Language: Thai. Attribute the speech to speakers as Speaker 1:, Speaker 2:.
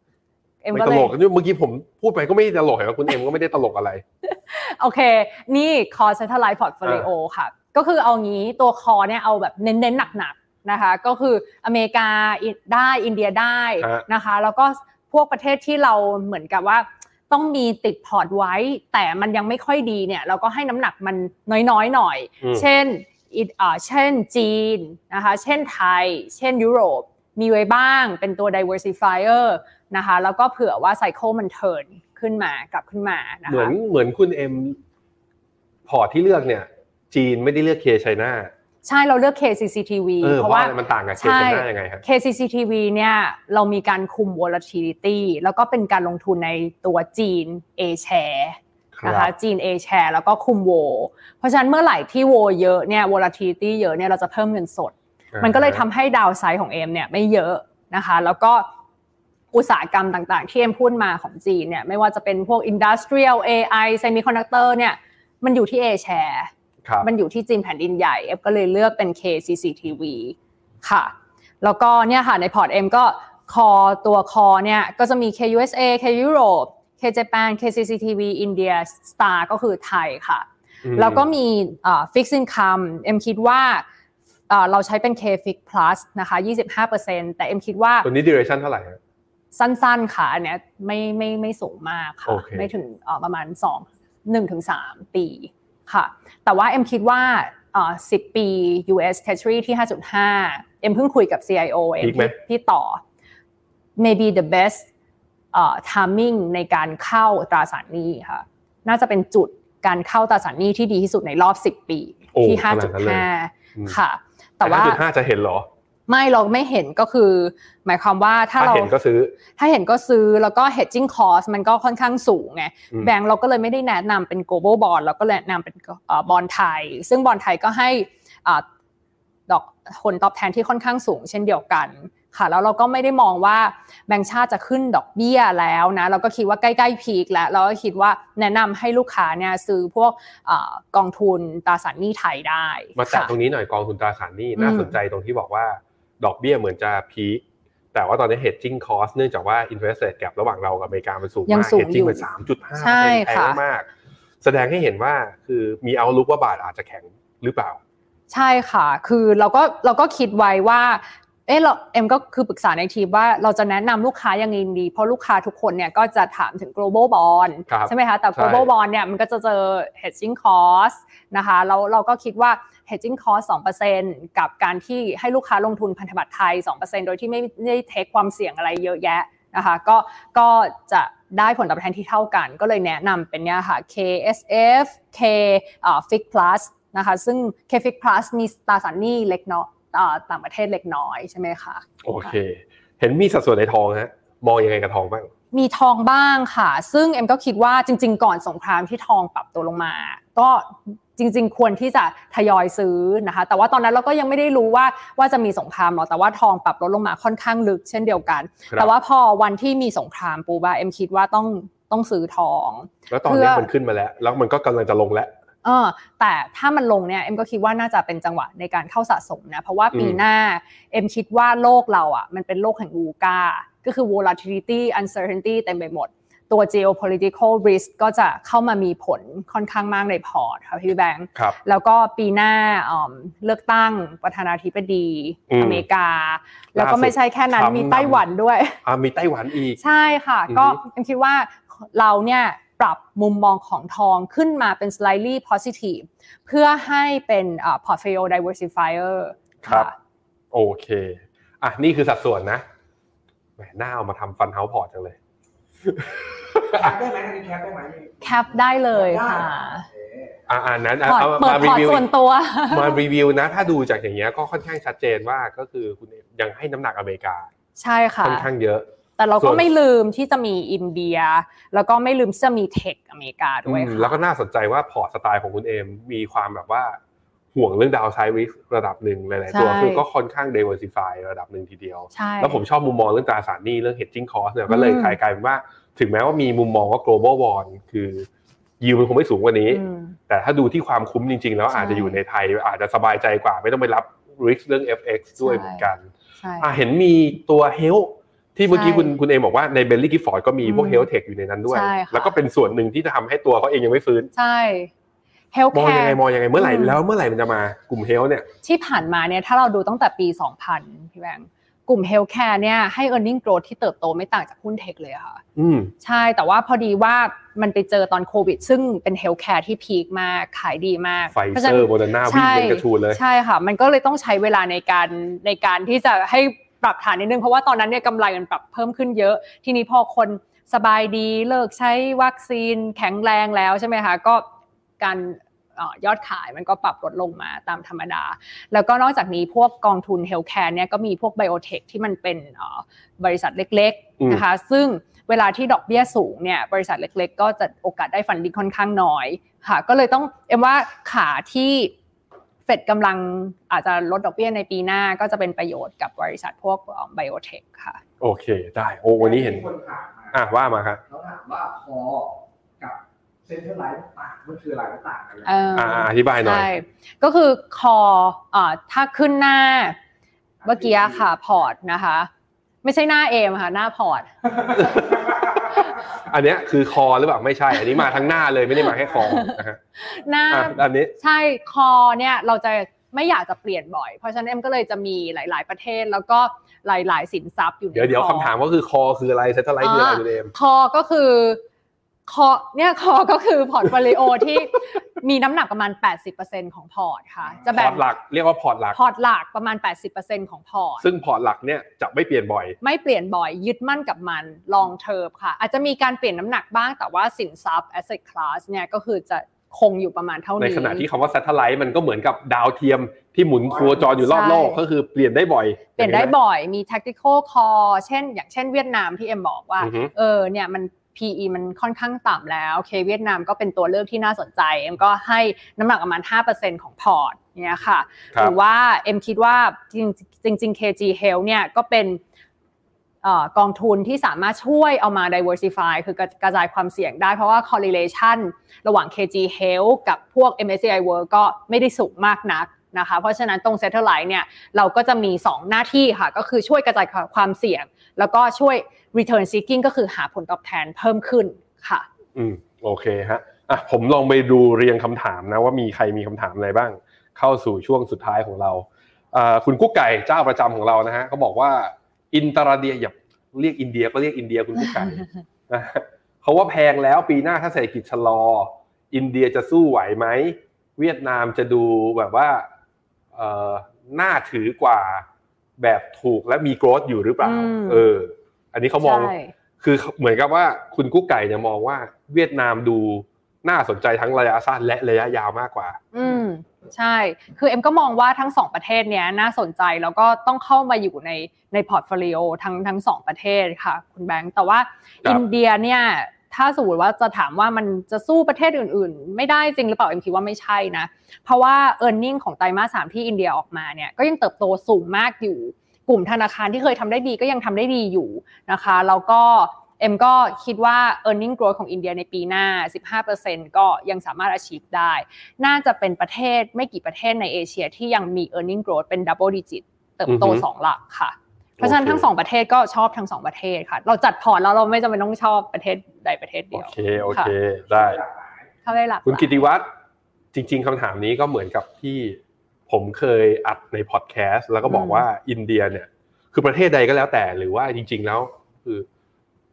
Speaker 1: เอ็ม
Speaker 2: ไม่
Speaker 1: ก็
Speaker 2: ต
Speaker 1: เล
Speaker 2: ล
Speaker 1: ย
Speaker 2: กนี่เมื่อกี้ผมพูดไปก็ไม่ได้ตลกเหรอคุณเอ็มก็ไม่ได้ตลกอะไร
Speaker 1: โอเค นี่คอ satellite portfolio ค่ะ ก็คือเอางี้ตัวคอเนี่ยเอาแบบเน้นๆหนักๆนะคะ ก็คืออเมริกาอิได้อินเดียได้
Speaker 2: ฮะ
Speaker 1: นะคะ แล้วก็พวกประเทศที่เราเหมือนกับว่า ต้องมีติดพอร์ตไว้ แต่มันยังไม่ค่อยดีเนี่ย เราก็ให้น้ำหนักมันน้อยๆหน่อย
Speaker 2: อืม
Speaker 1: เช่นอิตอ่าเช่นจีนนะคะ เช่นไทย เช่นยุโรป มีไว้บ้าง เป็นตัว diversifier นะคะ แล้วก็เผื่อว่าไซเคิลมันเทิร์นขึ้นมากลับขึ้นมานะ
Speaker 2: เหมือ
Speaker 1: คะ
Speaker 2: นเหมือนคุณเอ็มพอร์ตที่เลือกเนี่ย จีนไม่ได้เลือกเคชัยนา
Speaker 1: ใช่เราเลือก KCCTV
Speaker 2: เออ
Speaker 1: เพ
Speaker 2: เพราะ
Speaker 1: ราะ
Speaker 2: ว่า
Speaker 1: ว่า
Speaker 2: มันต่างกับเค
Speaker 1: ใช่
Speaker 2: ชัยนายังไงครับ
Speaker 1: KCCTV เนี่ยเรามีการคุม volatility แล้วก็เป็นการลงทุนในตัวจีน A share นะคะจีน A share แล้วก็คุมโว เพราะฉะนั้นเมื่อไหร่ที่โวเยอะเนี่ย volatility เยอะเนี่ยเราจะเพิ่มเงินสด มันก็เลยทำให้ดาวไซด์ของเอมเนี่ยไม่เยอะนะคะ แล้วก็อุตสาหกรรมต่างๆ ที่เอ็มพูดมาของจีนเนี่ยไม่ว่าจะเป็นพวก Industrial AI Semiconductor เนี่ยมันอยู่ที่ A share
Speaker 2: ครับ
Speaker 1: มันอยู่ที่จีนแผ่นดินใหญ่เอฟก็เลยเลือกเป็น KCCTV ค่ะ แล้วก็เนี่ยค่ะในพอร์ตเอ็มก็คอตัวคอเนี่ยก็จะมี KUSA K Europe K Japan KCCTV India Star ก็คือไทยค่ะ แล้วก็มีเอ่อ fixed income เอ็มคิดว่าเอ่อเราใช้เป็น K fix plus นะคะ 25%แต่เอ็มคิดว่า
Speaker 2: ตัวนี้ duration เท่าไหร่ฮะ
Speaker 1: สั้นๆค่ะอันเนี้ยไม่ไม่ไม่สูงมากค่ะ
Speaker 2: โอเค
Speaker 1: ไม่ถึงเอ่อประมาณ 2 1ถึง3ปีค่ะ แต่ว่าเอ็มคิดว่าเอ่อ10 ปี US Treasury ที่ 5.5 เอ็มเพิ่งคุยกับ CIO เอ็ม
Speaker 2: พีคไหม
Speaker 1: ที่ต่อ maybe the best เอ่อ timing ในการเข้าตราสารหนี้ค่ะ น่าจะเป็นจุดการเข้าตราสารหนี้ที่ดีที่สุดในรอบ 10 ปี
Speaker 2: โอ้
Speaker 1: ที่
Speaker 2: ขนาดนั้นเลยอืม
Speaker 1: 5.5 ค่ะ แต่ว่า
Speaker 2: ห้าจะเห็นเหรอ
Speaker 1: ไม่เราไม่เห็นก็คือ หมายความว่าถ้า
Speaker 2: ถ้า
Speaker 1: เรา
Speaker 2: เห็นก็ซื้อ
Speaker 1: ถ้าเห็นก็ซื้อแล้วก็ hedging cost มันก็ค่อนข้างสูงไง
Speaker 2: อืม
Speaker 1: แบงก์เราก็เลยไม่ได้แนะนำเป็น global bond เราก็แนะนำเป็นบอลไทย ซึ่งบอลไทยก็ให้อ่าดอกผลตอบแทนที่ค่อนข้างสูง เช่นเดียวกันค่ะ แล้วเราก็ไม่ได้มองว่าแบงก์ชาติจะขึ้นดอกเบี้ยแล้วนะเราก็คิดว่าใกล้ๆพีคแล้วเราก็คิดว่าแนะนำให้ลูกค้าเนี่ยซื้อพวกอากองทุนตราสารหนี้ไทยได้
Speaker 2: มาแตะ
Speaker 1: ค่ะ
Speaker 2: ตรงนี้หน่อยกองทุนตราสารหนี้น่า
Speaker 1: อืม
Speaker 2: สนใจตรงที่บอกว่า ดอกเบี้ยเหมือนจะพีคแต่ว่าตอนนี้ hedging cost เนื่องจากว่า interest rate gap ระหว่างเรากับอเมริกามันสูง
Speaker 1: ยัง
Speaker 2: มาก
Speaker 1: สูง
Speaker 2: hedging
Speaker 1: อยู่
Speaker 2: มันสามจุดห้า
Speaker 1: ใช่
Speaker 2: แพ
Speaker 1: ค่ะ
Speaker 2: งมาก แสดงให้เห็นว่าคือมีเอาลุกว่าบาทอาจจะแข็งหรือเปล่า
Speaker 1: ใช่ค่ะ คือเราก็เราก็คิดไว้ว่า เออเราเอ็มก็คือปรึกษาในทีมว่าเราจะแนะนำลูกค้ายังไงดี เพราะลูกค้าทุกคนเนี่ยก็จะถามถึง global bond
Speaker 2: ครับ
Speaker 1: ใช่ไหมคะ แต่
Speaker 2: ใช่
Speaker 1: global bond เนี่ยมันก็จะเจอ hedging cost นะคะแล้วเราก็คิดว่า hedging cost 2%กับการที่ให้ลูกค้าลงทุนพันธบัตรไทย 2%โดยที่ไม่ได้เทคความเสี่ยงอะไรเยอะแยะนะคะก็ก็จะได้ผลตอบแทนที่เท่ากัน ก็เลยแนะนำเป็นเนี่ยค่ะ KSF K เอ่อ Fix Plus นะคะซึ่ง K Fix Plus มีตราสารหนี้เล็กน้อยเอ่อต่างประเทศเล็กน้อยใช่ไหมคะ
Speaker 2: โอเค เห็นมีสัดส่วนในทองฮะมองยังไงกับทองบ้าง
Speaker 1: มีทองบ้างค่ะ ซึ่งเอ็มก็คิดว่าจริง ๆ ก่อนสงครามที่ทองปรับตัวลงมา ก็จริง ๆ ควรที่จะทยอยซื้อนะคะ แต่ว่าตอนนั้นเราก็ยังไม่ได้รู้ว่าว่าจะมีสงครามหรอกแต่ว่าทองปรับลดลงมาค่อนข้างลึกเช่นเดียวกัน
Speaker 2: ครับ
Speaker 1: แต่ว่าพอวันที่มีสงครามปูบาเอ็มคิดว่าต้องต้องซื้อทอง
Speaker 2: แล้วตอนนี้
Speaker 1: เพื่อ
Speaker 2: มันขึ้นมาแล้ว แล้วมันก็กำลังจะลงแล้ว
Speaker 1: เออแต่ถ้ามันลงเนี่ยเอ็มก็คิดว่าน่าจะเป็นจังหวะในการเข้าสะสมนะ เพราะว่าปี
Speaker 2: อืม
Speaker 1: หน้าเอ็มคิดว่าโลกเราอ่ะมันเป็นโลกแห่งวูกาก็คือ volatility uncertainty เต็มไปหมด ตัว geopolitical risk ก็จะเข้ามามีผลค่อนข้างมากในพอร์ตค่ะพี่แบงค์
Speaker 2: ครับ
Speaker 1: แล้วก็ปีหน้าอืมเลือกตั้งประธานาธิบดี
Speaker 2: อืม
Speaker 1: อเมริกา แล้วก็
Speaker 2: ล่าสุด
Speaker 1: ไม่ใช่แค่นั้น
Speaker 2: ทรัมป์
Speaker 1: มีไต้หวัน
Speaker 2: นำ
Speaker 1: ด้วย
Speaker 2: อ่ามีไต้หวันอีก
Speaker 1: ใช่ค่ะ
Speaker 2: อือฮึ
Speaker 1: ก็ยังคิดว่าเราเนี่ยปรับมุมมองของทองขึ้นมาเป็น slightly positive เพื่อให้เป็นเอ่อ portfolio diversifier
Speaker 2: ครับ
Speaker 1: ะ
Speaker 2: โอเคอ่ะนี่คือสัดส่วนนะแหมหน้าเอามาทำฟันเฮาพอร์ตจังเลย
Speaker 3: แคปได้ไหมอันนี้แคปได้ไหมนี่
Speaker 1: แคปได้เลยค่ะ
Speaker 3: เอ๊ะ
Speaker 2: อ่ะอ่านั้นอ่ะ
Speaker 1: พอร์ต
Speaker 2: เอา
Speaker 1: เปิด
Speaker 2: มา
Speaker 1: พ
Speaker 2: รี
Speaker 1: อร์ต
Speaker 2: วิว
Speaker 1: ส่วนตัว
Speaker 2: มารีวิวนะ ถ้าดูจากอย่างเงี้ยก็ค่อนข้างชัดเจนว่าก็คือคุณเอกยังให้น้ำหนักอเมริกา
Speaker 1: ใช่ค่ะ
Speaker 2: ค่อนข้างเยอะ
Speaker 1: แต่เรา
Speaker 2: ส่
Speaker 1: ก็
Speaker 2: วน
Speaker 1: ไม่ลืมที่จะมีอินเดีย แล้วก็ไม่ลืมที่จะมีเทคอเมริกาด้วย
Speaker 2: อืม
Speaker 1: ค่ะ
Speaker 2: แล้วก็น่าสนใจว่าพอร์ตสไตล์ของคุณเอมมีความแบบว่าห่วงเรื่องดาวไซริสระดับหนึ่งหลาย ๆ ตัว
Speaker 1: ใช่
Speaker 2: คือก็ค่อนข้าง diversify ระดับหนึ่งทีเดียว
Speaker 1: ใช่
Speaker 2: แล้วผมชอบมุมมองเรื่องตราสารหนี้เรื่อง hedging cost เนี่ยก็เลย
Speaker 1: อืม
Speaker 2: กลายกลายเป็นว่า ถึงแม้ว่ามีมุมมองว่า global bond คือยิวมันคงไม่สูงกว่านี้
Speaker 1: อืม
Speaker 2: แต่ถ้าดูที่ความคุ้มจริง ๆ แล้ว
Speaker 1: ใช่
Speaker 2: อาจจะอยู่ในไทย อาจจะสบายใจกว่า ไม่ต้องไปรับ risk เรื่อง FX ด้วย
Speaker 1: ใช่
Speaker 2: เหมือนกัน
Speaker 1: ใช่
Speaker 2: อ่ะเห็นมีตัว health ที่เมื่อกี้
Speaker 1: ใช่
Speaker 2: คุณคุณเอมบอกว่าในเบลลี่กิฟฟอร์ดก็มีพวก
Speaker 1: อืม
Speaker 2: health tech อยู่ในนั้นด้วย
Speaker 1: ใช่ค่ะ
Speaker 2: แล้วก็เป็นส่วนหนึ่งที่จะทำให้ตัวเขาเองยังไม่ฟื้น
Speaker 1: ใช่
Speaker 2: มองยังไง
Speaker 1: healthcare
Speaker 2: มองยังไงเมื่อไหร่
Speaker 1: อืม
Speaker 2: แล้วเมื่อไหร่มันจะมากลุ่ม health เนี่ย
Speaker 1: ที่ผ่านมาเนี่ยถ้าเราดูตั้งแต่ปี 2000 พี่แบงค์กลุ่ม Healthcare เนี่ยให้ earning growth ที่เติบโตไม่ต่างจากหุ้นเทคเลยอะค่ะ
Speaker 2: อืม
Speaker 1: ใช่แต่ว่าพอดีว่ามันไปเจอตอนโควิด ซึ่งเป็น Healthcare ที่พีคมาก ขายดีมาก
Speaker 2: ไฟ
Speaker 1: พาะ
Speaker 2: เซอ
Speaker 1: ฉะนั้น
Speaker 2: ร์โมเดอร์นาวิ่งเป็นกระชูนเลย
Speaker 1: ใช่ค่ะ มันก็เลยต้องใช้เวลาในการในการที่จะให้ปรับฐานนิดนึง เพราะว่าตอนนั้นเนี่ยกำไรมันปรับเพิ่มขึ้นเยอะ ทีนี้พอคนสบายดีเลิกใช้วัคซีนแข็งแรงแล้วใช่ไหมคะ ก็การเอ่อยอดขายมันก็ปรับลดลงมาตามธรรมดา แล้วก็นอกจากนี้พวกกองทุนเฮลท์แคร์เนี่ยก็มีพวกไบโอเทคที่มันเป็นเอ่อบริษัทเล็ก
Speaker 2: อืม
Speaker 1: ๆนะคะ ซึ่งเวลาที่ดอกเบี้ยสูงเนี่ยบริษัทเล็กๆ ก็จะโอกาสได้ฟันดิ้งค่อนข้างน้อยค่ะ ก็เลยต้องเอ็มว่าขาที่เฟดกำลังอาจจะลดดอกเบี้ยในปีหน้าก็จะเป็นประโยชน์กับบริษัทพวกไบโอเทคค่ะ
Speaker 2: โอเค ได้โอ้วันนี้เห็น
Speaker 3: มีคนถามมา
Speaker 2: อ่ะว่ามาครับ
Speaker 3: เขาถามว่าคอกับเซ็นเตอร์ไลท์ต่างมันคืออะไรมันต่างกันไหม
Speaker 1: เออ
Speaker 2: อ่าอธิบายหน่อย
Speaker 1: ใช่ ก็คือคอเอ่อถ้าขึ้นหน้าเมื่อกี้ค่ะพอร์ตนะคะ ไม่ใช่หน้าเอมค่ะหน้าพอร์ต
Speaker 2: อันเนี้ยคือคอหรือเปล่าไม่ใช่ อันนี้มาทั้งหน้าเลยไม่ได้มาแค่คอนะฮะ
Speaker 1: หน้า
Speaker 2: อ่ะอันนี้
Speaker 1: ใช่คอเนี่ยเราจะไม่อยากจะเปลี่ยนบ่อย เพราะฉะนั้นเอ็มก็เลยจะมีหลาย ๆ ประเทศแล้วก็หลาย ๆ สินทรัพย์อยู่ใน
Speaker 2: เดี๋ยวเดี๋ยว
Speaker 1: อ
Speaker 2: คำถามก็คือคอคืออะไรเซตไลท์คืออะไร
Speaker 1: อ่า
Speaker 2: คุณเอม
Speaker 1: คอก็คือคอเนี่ยคอก็คือพอร์ตโฟลิโอ ที่มีน้ำหนักประมาณ 80%ของพอร์ตค่ะ จะ
Speaker 2: พ
Speaker 1: แบ่
Speaker 2: อง ร์ตหลักเรียกว่าพอร์ตหลัก
Speaker 1: พอร์ตหลักประมาณ 80%ของพอร์ต
Speaker 2: ซึ่งพอร์ตหลักเนี่ยจะไม่เปลี่ยนบ่อย
Speaker 1: ไม่เปลี่ยนบ่อยยึดมั่นกับมัน long term ค่ะ อาจจะมีการเปลี่ยนน้ำหนักบ้างแต่ว่าสินทรัพย์ asset class เนี่ยก็คือจะ คงอยู่ประมาณเท่า
Speaker 2: ใน
Speaker 1: นี้
Speaker 2: ขณะที่คำว่า satellite มันก็เหมือนกับดาวเทียมที่หมุนโครจรอยู่รอบโลก
Speaker 1: ใช่
Speaker 2: ก็คือเปลี่ยนได้บ่อย
Speaker 1: เปลี่ยนได้
Speaker 2: างหม
Speaker 1: บ่อยมี tactical call เช่น อย่างเช่นเวียดนามที่เอ็มบอกว่า
Speaker 2: อือฮึ
Speaker 1: เออเนี่ยมัน PE มันค่อนข้างต่ำแล้วโอเคเวียดนามก็เป็นตัวเลือกที่น่าสนใจ เอ็มก็ให้น้ำหนักประมาณ 5%ของพอร์ตเนี่ยค่ะ
Speaker 2: ครับ
Speaker 1: หรือว่าเอ็มคิดว่าจริงจริงๆ KG Health เนี่ยก็เป็นเอ่อกองทุนที่สามารถช่วยเอามา diversify คือกระกระจายความเสี่ยงได้เพราะว่า correlation ระหว่าง KG Health กับพวก MSCI World ก็ไม่ได้สูงมากนักนะคะ เพราะฉะนั้นตรง satellite เนี่ยเราก็จะมี 2 หน้าที่ค่ะ ก็คือช่วยกระจายความเสี่ยง แล้วก็ช่วย return seeking ก็คือหาผลตอบแทนเพิ่มขึ้นค่ะ
Speaker 2: อืมโอเคฮะอ่ะผมลองไปดูเรียงคำถามนะว่ามีใครมีคำถามอะไรบ้าง เข้าสู่ช่วงสุดท้ายของเราอ่าคุณกุ๊กไก่เจ้าประจำของเรานะฮะเขาบอกว่าอินตราเดียอย่าเรียกอินเดียก็เรียกอินเดียคุณกุ๊ก ไก่ นะฮะเขาว่าแพงแล้วปีหน้าถ้าเศรษฐกิจชะลอ อินเดียจะสู้ไหวไหม เวียดนามจะดูแบบว่าเอ่อน่าถือกว่าแบบถูกและมี growth อยู่หรือเปล่า
Speaker 1: อืม
Speaker 2: เออ อันนี้เขามอง
Speaker 1: ใช่
Speaker 2: คือเหมือนกับว่าคุณกุ๊กไก่เนี่ยมองว่าเวียดนามดูน่าสนใจทั้งระยะสั้นและระยะยาวมากกว่า
Speaker 1: อืมใช่ คือเอ็มก็มองว่าทั้งสองประเทศเนี้ยน่าสนใจแล้วก็ต้องเข้ามาอยู่ในในพอร์ตโฟลิโอทั้งทั้งสองประเทศค่ะคุณแบงค์แต่ว่า
Speaker 2: ครับ
Speaker 1: อินเดียเนี่ยถ้าสมมติว่าจะถามว่ามันจะสู้ประเทศอื่นๆ ไม่ได้จริงหรือเปล่าเอ็มคิดว่าไม่ใช่นะ เพราะว่า e a r n i n g ของไตรมาสสามที่อินเดียออกมาเนี่ยก็ยังเติบโตสูงมากอยู่ กลุ่มธนาคารที่เคยทำได้ดีก็ยังทำได้ดีอยู่นะคะแล้วก็เอ็มก็คิดว่า e a r n i n g growth ของอินเดียในปีหน้า 15%ก็ยังสามารถ achieve ได้ น่าจะเป็นประเทศไม่กี่ประเทศในเอเชียที่ยังมี e a r n i n g growth เป็น double digit เติบโต
Speaker 2: อือฮึ
Speaker 1: สองหลักค่ะ เพราะฉะนั้นทั้งสองประเทศก็ชอบทั้งสองประเทศค่ะ เราจัดพอร์ตแล้วเราไม่จำเป็นต้องชอบประเทศใดประเทศ
Speaker 2: โอ
Speaker 1: เดียว
Speaker 2: เคโอเคได้
Speaker 3: หลากหลาย
Speaker 1: เข้าได้หลัก
Speaker 2: คุณกิติวัตรจริง ๆคำถามนี้ก็เหมือนกับที่ผมเคยอัดในพอดแคสต์แล้วก็บอกว่าอินเดียเนี่ย คือประเทศใดก็แล้วแต่หรือว่าจริง ๆ แล้ว คือ